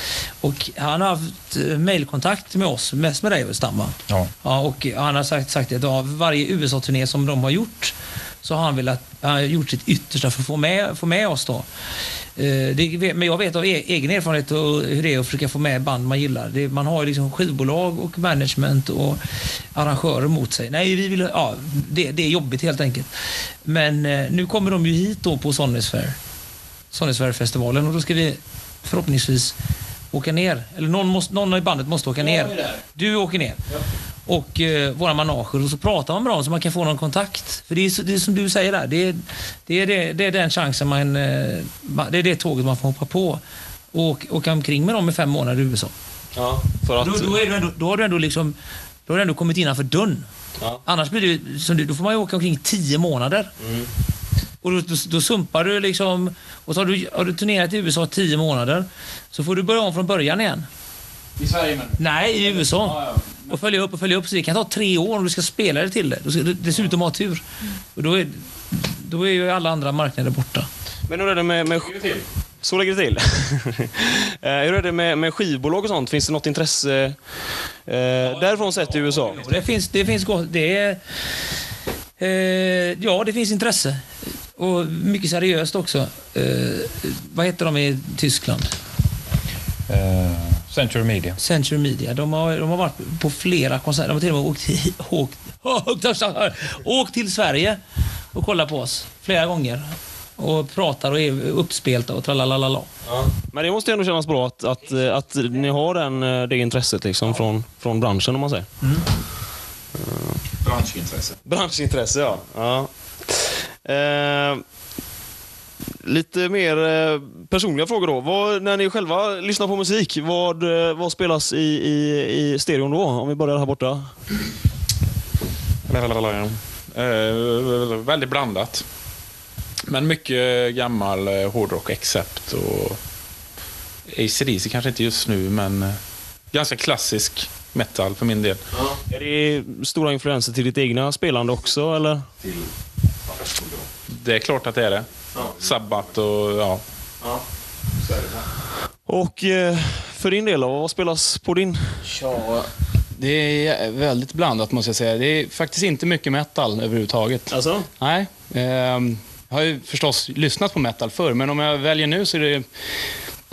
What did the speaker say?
Och han har haft eh, mailkontakt med oss, mest med dig Överstamma. Ja. Ja, och han har sagt, sagt att av varje USA-turné som de har gjort så har han velat, han har gjort sitt yttersta för att få med, få med oss då. Eh, Det, men jag vet av e- egen erfarenhet och hur det är att försöka få med band man gillar. Det, man har ju liksom skivbolag och management och arrangörer mot sig. Nej, vi vill, ja, det, det är jobbigt helt enkelt. Men eh, nu kommer de ju hit då på Sonys Fair. Sonys Fair-festivalen och då ska vi förhoppningsvis åka ner. Eller någon, måste, någon i bandet måste åka ner. Du åker ner. Och eh, våra manager och så pratar man med dem så man kan få någon kontakt. För det är, så, det är som du säger där, det är, det är, det, det är den chansen man, eh, ma- det är det tåget man får hoppa på och åka omkring med dem i fem månader i USA. Ja, för att... Då, då, är du ändå, då har du ändå liksom, då har du ändå kommit innanför dörren. Ja. Annars blir det ju som du, då får man ju åka omkring tio månader. Och då, då, då sumpar du liksom, och så har du, har du turnerat i USA tio månader, så får du börja om från början igen. I Sverige men. Nej, i USA. Och följa upp och följa upp. Så det kan ta tre år om du ska spela det till det. Du ska du dessutom ha tur. Och då, är, då är ju alla andra marknader borta. Men hur är det med... med så lägger det till. Eh, Hur är det med, med skivbolag och sånt? Finns det något intresse eh, därifrån sett i USA? Och det finns, det finns gott. Det är, eh, ja, det finns intresse. Och mycket seriöst också. Eh, vad heter de i Tyskland? Eh, Century Media. Century Media. De har, de har varit på flera konserter. De har till och med åkt, hit- åkt, åkt, åkt till Sverige och kollat på oss flera gånger. Och pratar och är uppspelta och tralalala. Men det måste ju ändå kännas bra att, att, eh, att ni har den, eh, det intresset liksom från, från branschen om man säger. Branschintresse. Branschintresse ja. ja. Eh, lite mer eh, personliga frågor då. Vad, när ni själva lyssnar på musik, vad, eh, vad spelas i, i, i stereon då? Om vi börjar här borta. Eh, väldigt blandat. Men mycket gammal eh, hårdrock, Accept och AC/DC kanske inte just nu, men eh, ganska klassisk metal för min del. Är det stora influenser till ditt egna spelande också eller? Det är klart att det är det. Sabbat och ja. Och eh, för din del då, vad spelas på din? Ja, det är väldigt blandat måste jag säga. Det är faktiskt inte mycket metal överhuvudtaget. Alltså? Nej. ehm, jag har ju förstås lyssnat på metal förr, men om jag väljer nu så är det...